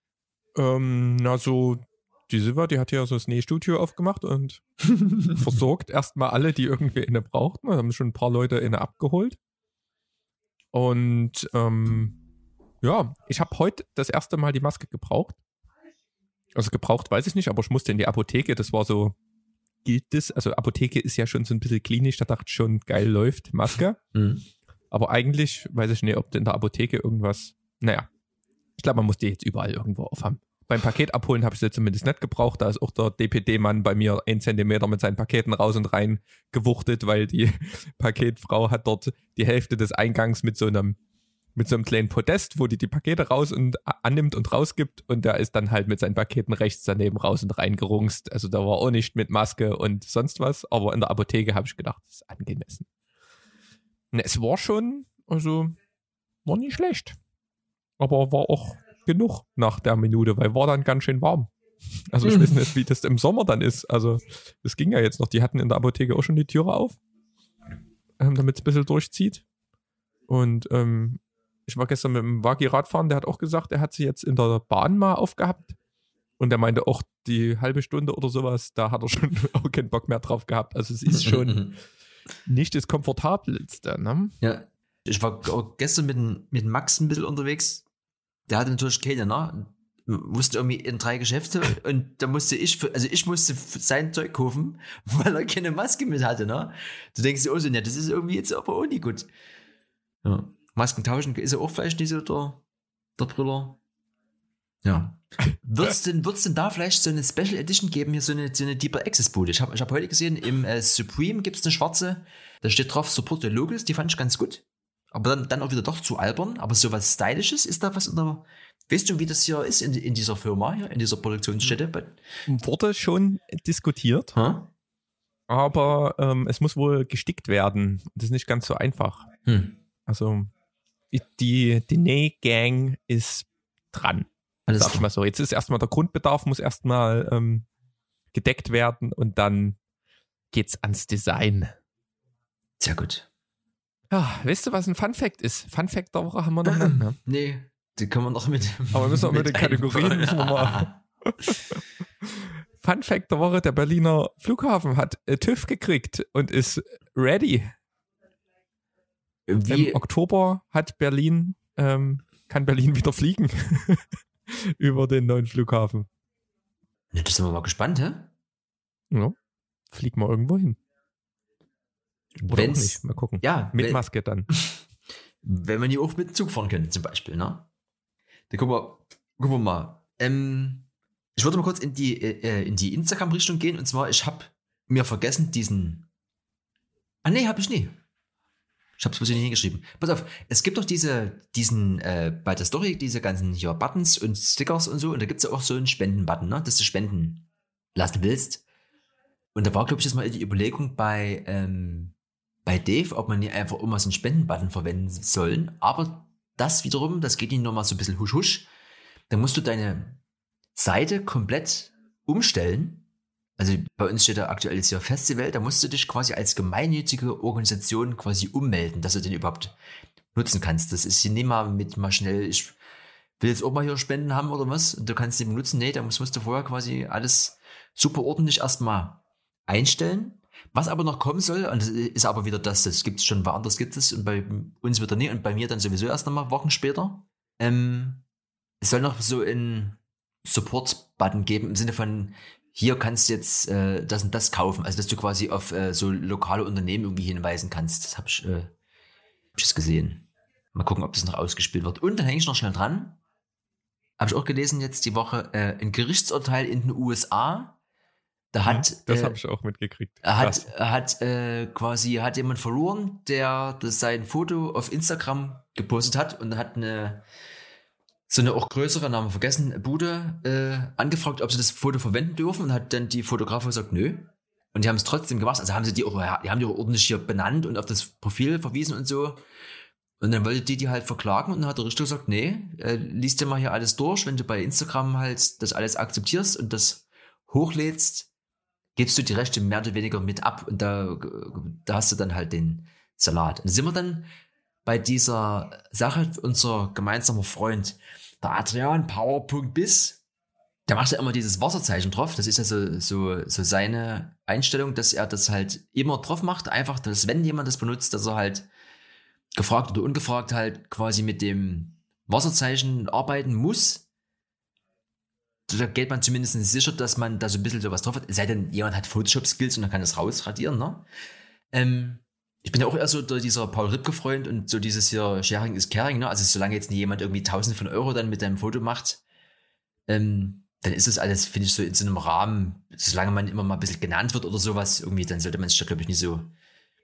Ähm, na, so, die Silva, die hat ja so das Nähstudio aufgemacht und versorgt erstmal alle, die irgendwie eine brauchten. Wir haben schon ein paar Leute eine abgeholt. Und ähm, ja, ich habe heute das erste Mal die Maske gebraucht. Also gebraucht weiß ich nicht, aber ich musste in die Apotheke. Das war so gilt das, also Apotheke ist ja schon so ein bisschen klinisch, da dachte ich schon, geil läuft, Maske. Mhm. Aber eigentlich weiß ich nicht, ob in der Apotheke irgendwas, naja, ich glaube, man muss die jetzt überall irgendwo aufhaben. Beim Paket abholen habe ich sie zumindest nicht gebraucht. Da ist auch der DPD-Mann bei mir ein Zentimeter mit seinen Paketen raus und rein gewuchtet, weil die Paketfrau hat dort die Hälfte des Eingangs mit so einem mit so einem kleinen Podest, wo die die Pakete raus und annimmt und rausgibt und der ist dann halt mit seinen Paketen rechts daneben raus und reingerungst. Also da war auch nicht mit Maske und sonst was, aber in der Apotheke habe ich gedacht, das ist angemessen. Und es war schon, also war nicht schlecht, aber war auch genug nach der Minute, weil war dann ganz schön warm. Also ich weiß nicht, wie das im Sommer dann ist. Also das ging ja jetzt noch. Die hatten in der Apotheke auch schon die Türe auf, ähm, damit es ein bisschen durchzieht. Und ähm, ich war gestern mit dem Wagi Radfahren, der hat auch gesagt, er hat sie jetzt in der Bahn mal aufgehabt. Und er meinte auch die halbe Stunde oder sowas, da hat er schon auch keinen Bock mehr drauf gehabt. Also es ist schon nicht das Komfortabelste. Ne? Ja, ich war gestern mit, mit Max ein bisschen unterwegs. Der hatte natürlich keine, ne? Musste irgendwie in drei Geschäfte und da musste ich, für, also ich musste sein Zeug kaufen, weil er keine Maske mit hatte, ne? Du denkst dir auch so, ja, das ist irgendwie jetzt aber auch nicht gut. Ja. Masken tauschen ist ja auch vielleicht nicht so der, der Brüller. Ja. Wird es denn, wird's denn da vielleicht so eine Special Edition geben, hier so eine, so eine Deeper Access Bude? Ich habe ich hab heute gesehen, im äh, Supreme gibt es eine schwarze, da steht drauf Support the Locals, die fand ich ganz gut. Aber dann, dann auch wieder doch zu albern. Aber so was Stylisches, ist da was in der. Weißt du, wie das hier ist in, in dieser Firma, hier, in dieser Produktionsstätte? Wurde schon diskutiert. Huh? Aber ähm, es muss wohl gestickt werden. Das ist nicht ganz so einfach. Hm. Also die, Näh-Gang ist dran. Alles sag ich mal so. Jetzt ist erstmal der Grundbedarf, muss erstmal ähm, gedeckt werden und dann geht's ans Design. Sehr gut. Ja, weißt du, was ein Fun Fact ist? Fun Fact der Woche haben wir noch nicht, ne? Nee, die können wir noch mit. Aber wir müssen auch mit, mit den Kategorien müssen wir mal. Fun Fact der Woche: Der Berliner Flughafen hat äh, TÜV gekriegt und ist ready. Wie? Im Oktober hat Berlin, ähm, kann Berlin wieder fliegen über den neuen Flughafen. Ja, das sind wir mal gespannt, hä? Ja, fliegen wir irgendwo hin. Oder Wenn's, auch nicht. Mal gucken. Ja, mit wenn, Maske dann. Wenn wir die auch mit Zug fahren können, zum Beispiel, ne? Dann gucken wir, gucken wir mal. Ähm, ich würde mal kurz in die, äh, in die Instagram-Richtung gehen. Und zwar, ich habe mir vergessen, diesen. Ah, nee, habe ich nie. Ich habe es nicht hingeschrieben. Pass auf, es gibt doch diese, diesen, äh, bei der Story, diese ganzen hier Buttons und Stickers und so, und da gibt es ja auch so einen Spenden-Button, ne, dass du spenden lassen willst. Und da war, glaube ich, jetzt mal die Überlegung bei, ähm, bei Dave, ob man hier einfach immer so einen Spendenbutton verwenden sollen. Aber das wiederum, das geht nicht nur mal so ein bisschen husch husch. Dann musst du deine Seite komplett umstellen. Also bei uns steht da aktuell jetzt hier Festival, da musst du dich quasi als gemeinnützige Organisation quasi ummelden, dass du den überhaupt nutzen kannst. Das ist hier nicht mal mit mal schnell, ich will jetzt auch mal hier Spenden haben oder was, und du kannst den benutzen. Nee, da musst, musst du vorher quasi alles super ordentlich erstmal einstellen. Was aber noch kommen soll, und das ist aber wieder das, das gibt es schon woanders gibt es und bei uns wieder nie und bei mir dann sowieso erst nochmal Wochen später. Ähm, es soll noch so ein Support-Button geben im Sinne von, hier kannst du jetzt äh, das und das kaufen. Also dass du quasi auf äh, so lokale Unternehmen irgendwie hinweisen kannst. Das habe ich, äh, hab ich gesehen. Mal gucken, ob das noch ausgespielt wird. Und dann hänge ich noch schnell dran. Habe ich auch gelesen jetzt die Woche, äh, ein Gerichtsurteil in den USA da hat, ja, das äh, habe ich auch mitgekriegt. Hat, hat äh, quasi hat jemand verloren, der das sein Foto auf Instagram gepostet hat und hat eine so eine auch größere, Name vergessen, Bude äh, angefragt, ob sie das Foto verwenden dürfen und hat dann die Fotografin gesagt, nö. Und die haben es trotzdem gemacht. Also haben sie die auch, die haben die auch ordentlich hier benannt und auf das Profil verwiesen und so. Und dann wollte die die halt verklagen und dann hat der Richter gesagt, nee, äh, liest dir mal hier alles durch, wenn du bei Instagram halt das alles akzeptierst und das hochlädst, gibst du die Rechte mehr oder weniger mit ab und da, da hast du dann halt den Salat. Und sind wir dann bei dieser Sache, unser gemeinsamer Freund, der Adrian Power.bis, der macht ja immer dieses Wasserzeichen drauf. Das ist ja so, so, so seine Einstellung, dass er das halt immer drauf macht. Einfach, dass wenn jemand das benutzt, dass er halt gefragt oder ungefragt halt quasi mit dem Wasserzeichen arbeiten muss da geht man zumindest sicher, dass man da so ein bisschen sowas drauf hat. Sei denn, jemand hat Photoshop-Skills und dann kann das rausradieren, ne? Ähm, ich bin ja auch eher so dieser Paul Ripke-Freund und so dieses hier Sharing is Caring, ne? Also solange jetzt nicht jemand irgendwie tausende von Euro dann mit deinem Foto macht, ähm, dann ist das alles, finde ich, so in so einem Rahmen, solange man immer mal ein bisschen genannt wird oder sowas, irgendwie, dann sollte man es, glaube ich, nicht so,